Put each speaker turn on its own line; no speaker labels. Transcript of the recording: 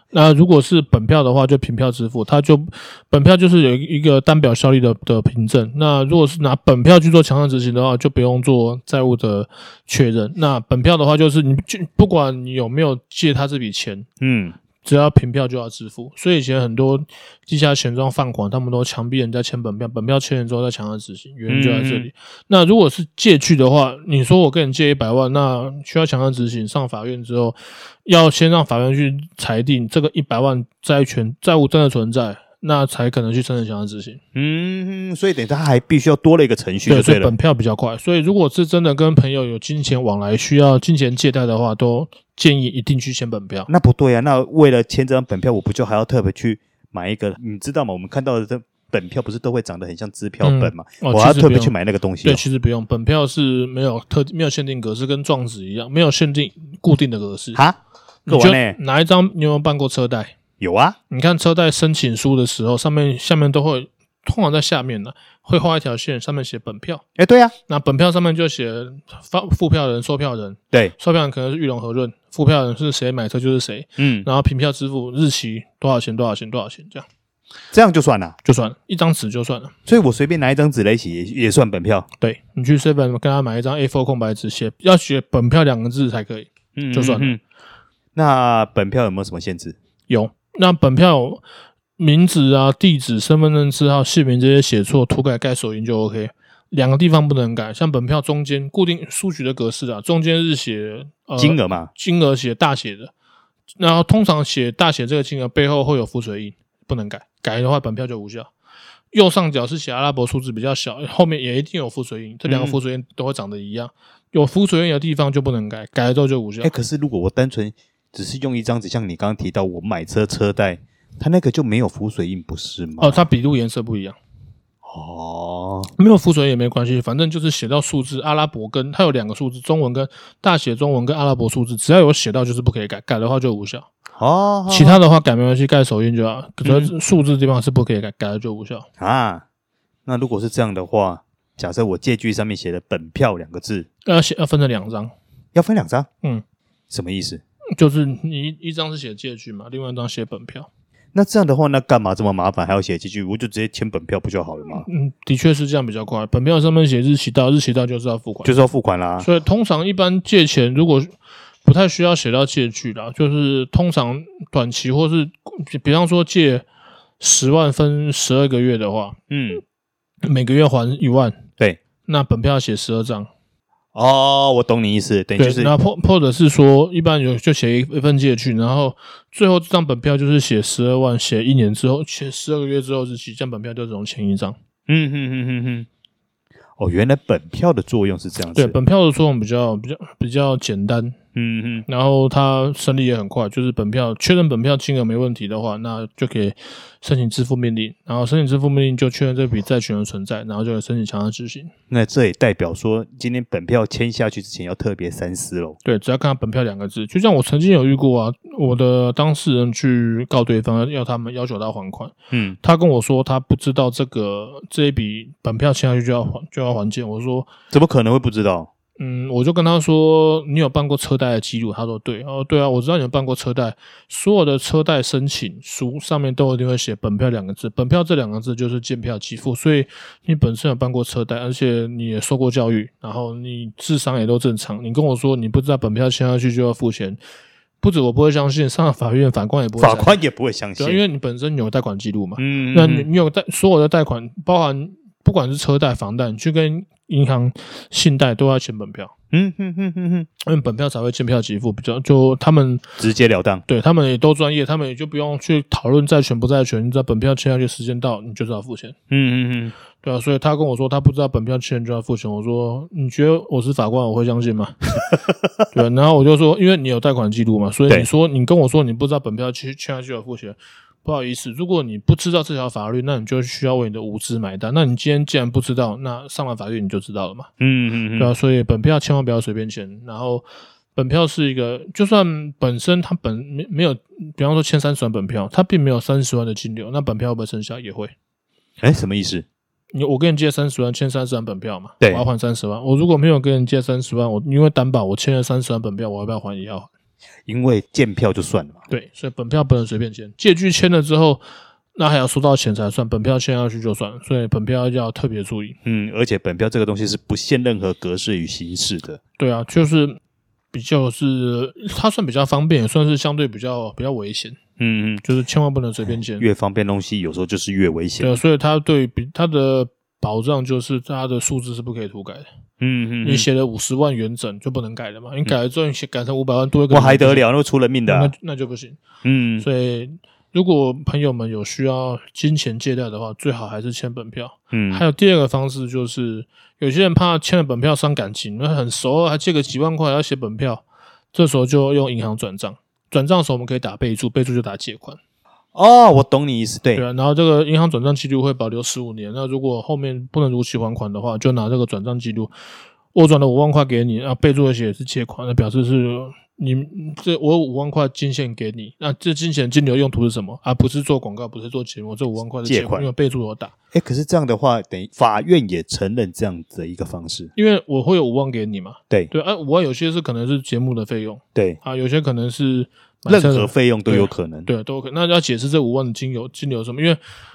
那如果是本票的话，就凭票支付，它就本票就是有一个单表效力的的凭证。那如果是拿本票去做强制执行的话，就不用做债务的确认。那本票的话，就是你就不管你有没有借他这笔钱，
嗯，
只要凭票就要支付。所以以前很多地下钱庄放款，他们都强逼人家签本票，本票签了之后再强制执行，原因就在这
嗯
里。那如果是借据的话，你说我跟你借一百万，那需要强制执行，上法院之后，要先让法院去裁定这个一百万债权债务真的存在，那才可能去申请强制执行。
嗯，所以等于他还必须要多了一个程序就
所
对
以
了
本。票比较快。所以如果是真的跟朋友有金钱往来，需要金钱借贷的话，都建议一定去签本票。
那不对啊，那为了签这张本票，我不就还要特别去买一个？你知道吗？我们看到的这本票不是都会长得很像支票本吗？
哦
我
其
要
实不
特别去
用
买那个东西、
对，
哦。
其实不用，本票是没有特没有限定格式，跟状纸一样，没有限定固定的格式。
哈，
你
各
就
位呢？
拿一张，你有没有办过车贷？
有啊，
你看车贷申请书的时候，上面下面都会，通常在下面呢会画一条线，上面写本票。
哎，对啊，
那本票上面就写发付票人、售票人，
对，
售票人可能是裕隆和润，付票人是谁买车就是谁，
嗯，
然后凭票支付日期多少钱多少钱多少钱，这样
这样就算了。
就算了，一张纸就算了。
所以我随便拿一张纸来写也也算本票，
对你去 seven 跟他买一张 A4 空白纸，写要写本票两个字才可以。
嗯
就算了
嗯嗯那本票有没有什么限制？
有，那本票有名字啊、地址、身份证字号、姓名这些写错，涂改盖手印就 OK。两个地方不能改，像本票中间固定书局的格式啊，中间是写、呃、
金额嘛？
金额写大写的，然后通常写大写这个金额背后会有浮水印，不能改，改的话本票就无效。右上角是写阿拉伯数字比较小，后面也一定有浮水印，这两个
嗯
浮水印都会长得一样。有浮水印的地方就不能改，改了之后就无效
哎，。可是如果我单纯只是用一张纸，像你刚刚提到我买车车贷，它那个就没有浮水印，不是吗？
哦，它笔录颜色不一样。
哦，
没有浮水也没关系，反正就是写到数字阿拉伯跟它有两个数字，中文跟大写中文跟阿拉伯数字，只要有写到就是不可以改，改的话就无效。
哦，
其他的话改没关系，盖手印就好，主要是数字地方是不可以改，改了就无效。
啊，那如果是这样的话，假设我借据上面写的“本票”两个字，
要呃写要分成两张，
要分两张，
嗯，
什么意思？
就是你一一张是写借据嘛，另外一张写本票。
那这样的话，那干嘛这么麻烦，还要写借据？我就直接签本票不就好了吗？
嗯，的确是这样比较快。本票上面写日期到，日期到就是要付款。
就是要付款啦。
所以通常一般借钱如果不太需要写到借据啦，就是通常短期或是比比方说借十万分十二个月的话，
嗯，
每个月还一万，
对。
那本票写十二张，
哦，我懂你意思，等于
对，
就是
那或或者是说，一般有就写一一份借据，然后最后这张本票就是写十二万，写一年之后，写十二个月之后日期，这样本票就只能签一张。
嗯哼哼哼哼。哦，原来本票的作用是这样子。
对，本票的作用比较比较比较简单，
嗯哼，
然后它审理也很快，就是本票确认本票金额没问题的话，那就可以申请支付命令，然后申请支付命令就确认这笔债权的存在，然后就可以申请强制执行。
那这也代表说，今天本票签下去之前要特别三思喽。
对，只要看到本票两个字，就像我曾经有遇过啊，我的当事人去告对方，要他们要求他还款，
嗯，
他跟我说他不知道这个这一笔本票签下去就要还就要还钱，我说
怎么可能会不知道？
嗯，我就跟他说你有办过车贷的记录，他说对，哦对啊，我知道你有办过车贷，所有的车贷申请书上面都一定会写本票两个字，本票这两个字就是见票即付，所以你本身有办过车贷，而且你也受过教育，然后你智商也都正常，你跟我说你不知道本票签下去就要付钱，不止我不会相信，上了法院法官也不会
法
相信，
官也不会相信
对啊，。因为你本身有贷款记录嘛，
嗯，
那
嗯
你你有贷所有的贷款，包含不管是车贷、房贷，你去跟银行信贷都要签本票，
嗯哼哼哼哼，
因为本票才会见票即付，比较就他们
直截了当，
对他们也都专业，他们也就不用去讨论债权不债权，你知道本票签下去时间到，你就是要付钱，
嗯嗯嗯，
对啊，所以他跟我说他不知道本票签就要付钱，我说嗯你觉得我是法官我会相信吗？ 对啊、然后我就说因为你有贷款记录嘛，所以
对
你说你跟我说你不知道本票签签下去要付钱。不好意思，如果你不知道这条法律，那你就需要为你的无知买单。那你今天既然不知道，那上了法院你就知道了嘛。
嗯嗯
对
嗯，
啊，所以本票千万不要随便签。然后本票是一个，就算本身它本没没有，比方说签三十万本票，它并没有三十万的金流，那本票会不会生效？也会。
哎，什么意思？
你我跟你借三十万，签三十万本票嘛，
对
我要还三十万。我如果没有跟你借三十万，我因为担保我签了三十万本票，我要不要还也要还？
因为见票就算了嘛，
对，所以本票不能随便签，借据签了之后，那还要收到钱才算，本票签下去就算，所以本票要特别注意。
嗯，而且本票这个东西是不限任何格式与形式的，
对啊，就是比较是它算比较方便，也算是相对比较比较危险。
嗯嗯，
就是千万不能随便签。
越方便东西有时候就是越危险
对，，啊所以它对比它的保障就是它的数字是不可以涂改的。
嗯嗯
你
嗯，
写了五十万元整就不能改了嘛？你改了之后，你写改成五百万多一个，
我还得？了，那会出人命的
那
啊，
那就不行。
嗯，
所以如果朋友们有需要金钱借贷的话，最好还是签本票。
嗯
还有第二个方式就是，有些人怕签了本票伤感情，那很熟啊还借个几万块还要写本票，这时候就用银行转账。转账的时候我们可以打备注，备注就打借款。
哦，我懂你意思，对
对，啊，然后这个银行转账记录会保留十五年。那如果后面不能如期还款的话，就拿这个转账记录，我转了五万块给你，啊，备注写是借款，那表示是你这我有五万块金钱给你，那这金钱金流用途是什么？啊，不是做广告，不是做节目，这五万块是
借
借款，
款
因为备注有打，
哎，可是这样的话，等于法院也承认这样子的一个方式，
因为我会有五万给你嘛。
对
对，啊，五万有些是可能是节目的费用
对，
啊，有些可能是买
任
车的
何费用都有可能，
对，都可。那要解释这五万的金流金流什么？因为